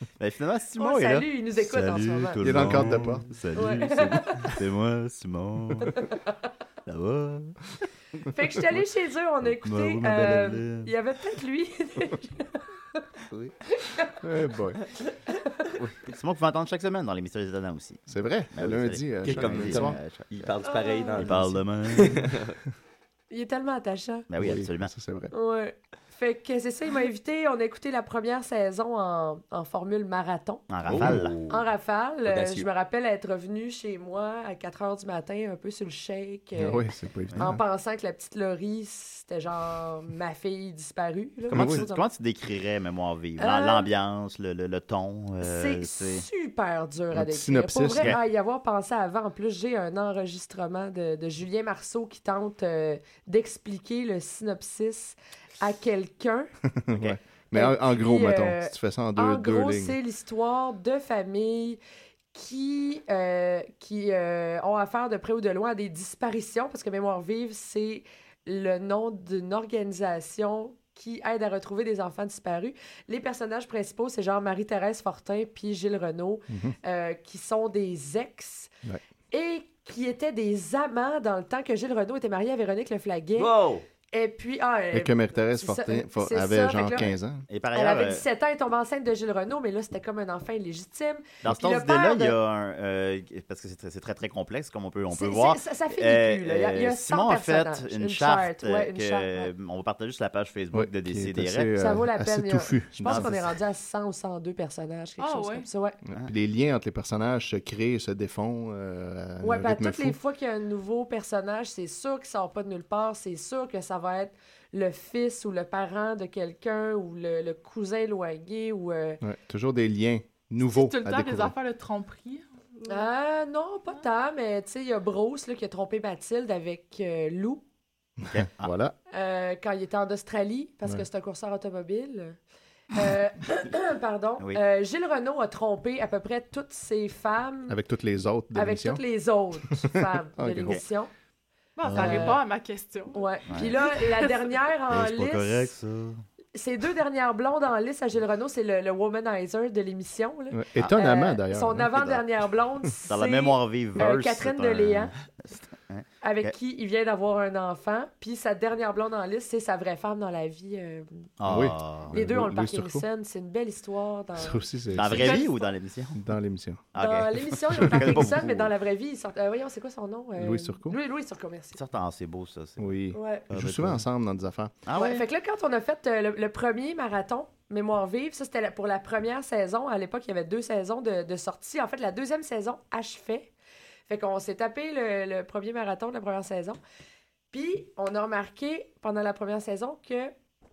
Ben, finalement, On Simon le est là. salue, Oh, il nous écoute en ce moment. tout Il est dans le cadre de monde. porte. Salut, Ouais. c'est- c'est moi, Simon. Ça va? Fait que je suis allée chez eux, on a écouté. oui, ma belle euh, Evelyne. il y avait peut-être lui. Eh boy. Simon, vous pouvez entendre chaque semaine dans les Mystères des Étonnants aussi. C'est vrai. Ben oui, le lundi, c'est- euh, Qui est chaque comme- lundi Il- soir. euh, chaque- Ah. Il parle pareil dans Il parle demain. il est tellement attachant. Ben oui, absolument. Ça, c'est vrai. Ouais. Fait que c'est ça, il m'a invité. On a écouté la première saison en, en formule marathon. Oh. En rafale. Oh. Ah. En rafale, euh, Audacieux. je me rappelle être revenue chez moi à 4 h du matin, un peu sur le shake, euh, Ah Oui, c'est pas évident. en pensant que la petite Laurie, c'était genre ma fille disparue. là. Comment, Quelque tu, chose en- comment tu décrirais Mémoire vive? Euh, L'am- L'ambiance, le, le- le ton. euh, C'est super dur Un à petit décrire. synopsis, Pour vrai, là. à y avoir pensé avant, en plus, j'ai un enregistrement de, de Julien Marceau qui tente euh, d'expliquer le synopsis à quelqu'un. Ouais. Mais en, en Puis, gros, mettons, euh, si tu fais ça en deux, En deux gros, lignes. c'est l'histoire de familles qui, euh, qui euh, ont affaire de près ou de loin à des disparitions, parce que Mémoire vive, c'est le nom d'une organisation qui aide à retrouver des enfants disparus. Les personnages principaux, c'est genre Marie-Thérèse Fortin puis Gilles Renault, Mhm. euh, qui sont des ex Ouais. et qui étaient des amants dans le temps que Gilles Renault était marié à Véronique Le Flaguet. Wow! Et puis, ah, euh, Et que Marie-Thérèse c'est Fortin ça, fo- c'est avait ça, fait genre que là- 15 ans. c'est- Et par elle ailleurs, avait euh, 17 ans, elle tombe enceinte de Gilles Renault, mais là, c'était comme un enfant illégitime. dans puis cette le père idée-là, il y de- a un. euh, parce que c'est très, c'est très, très complexe, comme on peut, on C'est- peut c'est- voir. Ça, ça fait Euh, plus, là. Il y a, il y a euh, 100 Simon a fait personnages. une, charte euh, ouais, une que- charte, ouais. on va partager sur la page Facebook Ouais, de qui est Décider. assez, euh, Ça vaut la assez peine. il y a- touffu. Je pense Non, qu'on c'est est ça. rendu à 100 ou 102 personnages, quelque Ah, chose ouais. comme ça. Ouais, Puis les liens entre les personnages se créent, se défont. Euh, à ouais un puis à rythme toutes les fou. fois qu'il y a un nouveau personnage, c'est sûr qu'il sort pas de nulle part. C'est sûr que ça va être le fils ou le parent de quelqu'un ou le, le cousin éloigné ou. euh, Ouais, toujours des liens Oh, nouveaux. Tout le à temps, les découvrir. affaires de tromperie. Ah, non, pas tant, mais tu sais, il y a Bruce là, qui a trompé Mathilde avec euh, Lou. Ah. Voilà. euh, quand il était en Australie, parce Ouais. que c'est un courseur automobile. Euh, pardon. Oui. Euh, Gilles Renault a trompé à peu près toutes ses femmes avec, Avec toutes les autres de l'émission. toutes les autres femmes Ok. de l'émission. Bon, ça Euh, répond à ma question. Ouais. Puis là, la dernière en C'est pas correct, liste, ça. ces deux dernières blondes en liste à Gilles Renault, c'est le, le womanizer de l'émission. là. Ah. Ouais. Étonnamment, Euh, d'ailleurs. Son hein. avant-dernière blonde, Dans la c'est- mémoire vive. euh, verse, Catherine c'est un- Deléant. Hein? avec Ok. qui il vient d'avoir un enfant. Puis sa dernière blonde en liste, c'est sa vraie femme dans la vie. euh, Ah. Oui. Les deux ont le Louis Parkinson. C'est une belle histoire. Dans, Ça aussi, c'est Dans la c'est vraie vie ou dans l'émission? dans l'émission. Ah, ok. dans l'émission, ils ont le connais pas Parkinson, beaucoup. mais dans la vraie vie, ils sortent. euh, voyons, c'est quoi son nom euh, Louis Turcot. Louis, Louis Turcot, merci. Certains, ah, c'est beau, ça. c'est- Oui. Ouais. Ils Ah, jouent ben, souvent toi. ensemble dans des affaires. Ah Ouais, ouais? Fait que là, quand on a fait euh, le, le premier marathon Mémoire vive, ça c'était la- pour la première saison. À l'époque, il y avait deux saisons de, de sortie. En fait, la deuxième saison achevait. Fait qu'on s'est tapé le, le premier marathon de la première saison. Puis, on a remarqué pendant la première saison que